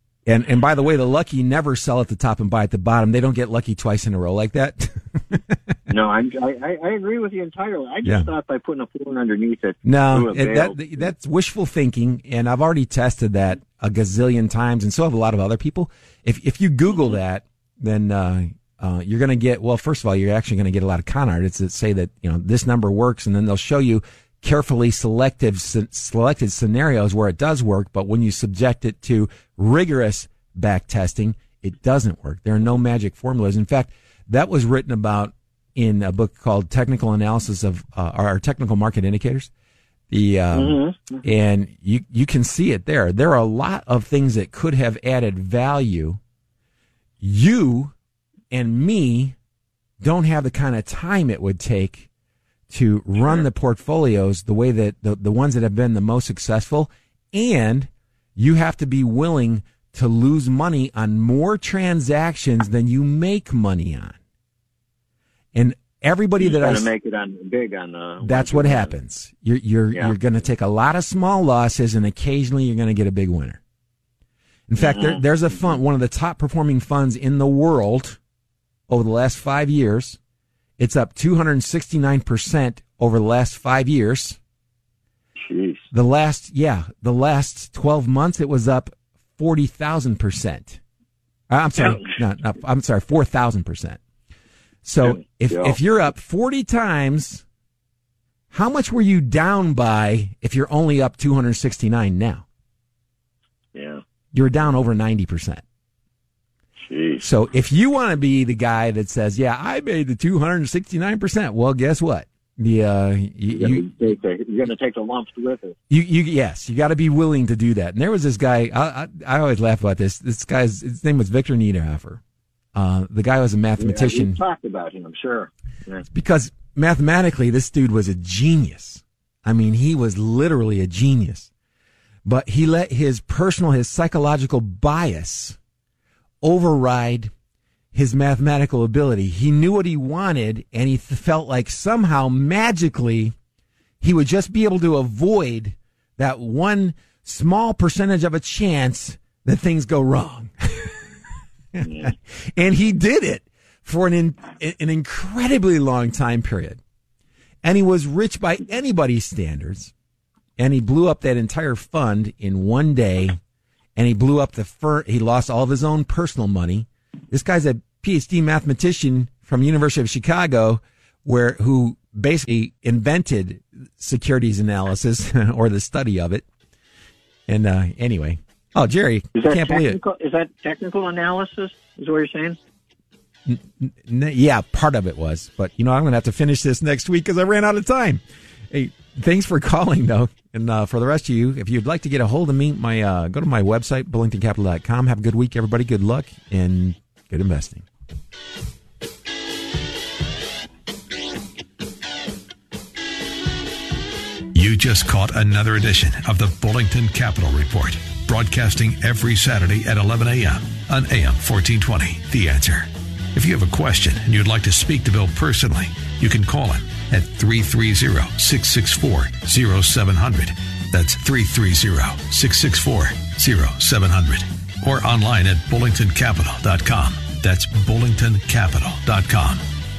And and by the way, the lucky never sell at the top and buy at the bottom. They don't get lucky twice in a row like that. No, I'm, I I I agree with you entirely. I just Yeah. thought by putting a floor underneath it. No, it, that that's wishful thinking, and I've already tested that a gazillion times, and so have a lot of other people. If if you Google that, then uh, uh, you're going to get well. First of all, you're actually going to get a lot of con artists that say that you know this number works, and then they'll show you carefully selective selected scenarios where it does work, but when you subject it to rigorous back testing, it doesn't work. There are no magic formulas. In fact, that was written about in a book called Technical Analysis of uh, our Technical Market Indicators. The um, and you you can see it there. There are a lot of things that could have added value. You and me don't have the kind of time it would take to run the portfolios the way that the, the ones that have been the most successful. And you have to be willing to lose money on more transactions than you make money on. And everybody that I make it on big on the. that's what happens. You're you're Yeah. you're going to take a lot of small losses, and occasionally you're going to get a big winner. In fact, Mm-hmm. there, there's a fund, one of the top performing funds in the world over the last five years. It's up 269 percent over the last five years. Jeez. The last, yeah, the last 12 months, it was up 40,000 percent. Uh, I'm sorry, not, not, I'm sorry, 4,000 percent. So if, Yeah. if you're up 40 times, how much were you down by if you're only up 269 now? Yeah. You're down over 90%. Jeez. So if you want to be the guy that says, yeah, I made the 269%, well, guess what? The, uh, you, You're gonna take the, you're going to take the lumps with it. You, you, yes, you got to be willing to do that. And there was this guy. I, I, I always laugh about this. This guy's his name was Victor Niederhoffer. Uh, the guy was a mathematician we talked about him. I'm sure. Yeah. because mathematically, this dude was a genius. I mean, he was literally a genius. But he let his personal, his psychological bias override his mathematical ability. He knew what he wanted, and he th- felt like somehow magically he would just be able to avoid that one small percentage of a chance that things go wrong. and he did it for an in, an incredibly long time period. And he was rich by anybody's standards. And he blew up that entire fund in one day. And he blew up the fir- he lost all of his own personal money. This guy's a PhD mathematician from University of Chicago, where who basically invented securities analysis or the study of it. And uh, anyway, oh Jerry, Is that can't believe it. technical? That technical analysis? Is what you're saying? N- yeah, part of it was, but you know, I'm going to have to finish this next week because I ran out of time. Hey, thanks for calling though. And uh, for the rest of you, if you'd like to get a hold of me, my uh, go to my website, bullingtoncapital.com. Have a good week, everybody. Good luck and good investing. You just caught another edition of the Bullington Capital Report, broadcasting every Saturday at 11 a.m. on AM 1420. The answer. If you have a question and you'd like to speak to Bill personally, you can call him at 330 664 0700. That's 330 664 0700. Or online at bullingtoncapital.com. That's bullingtoncapital.com.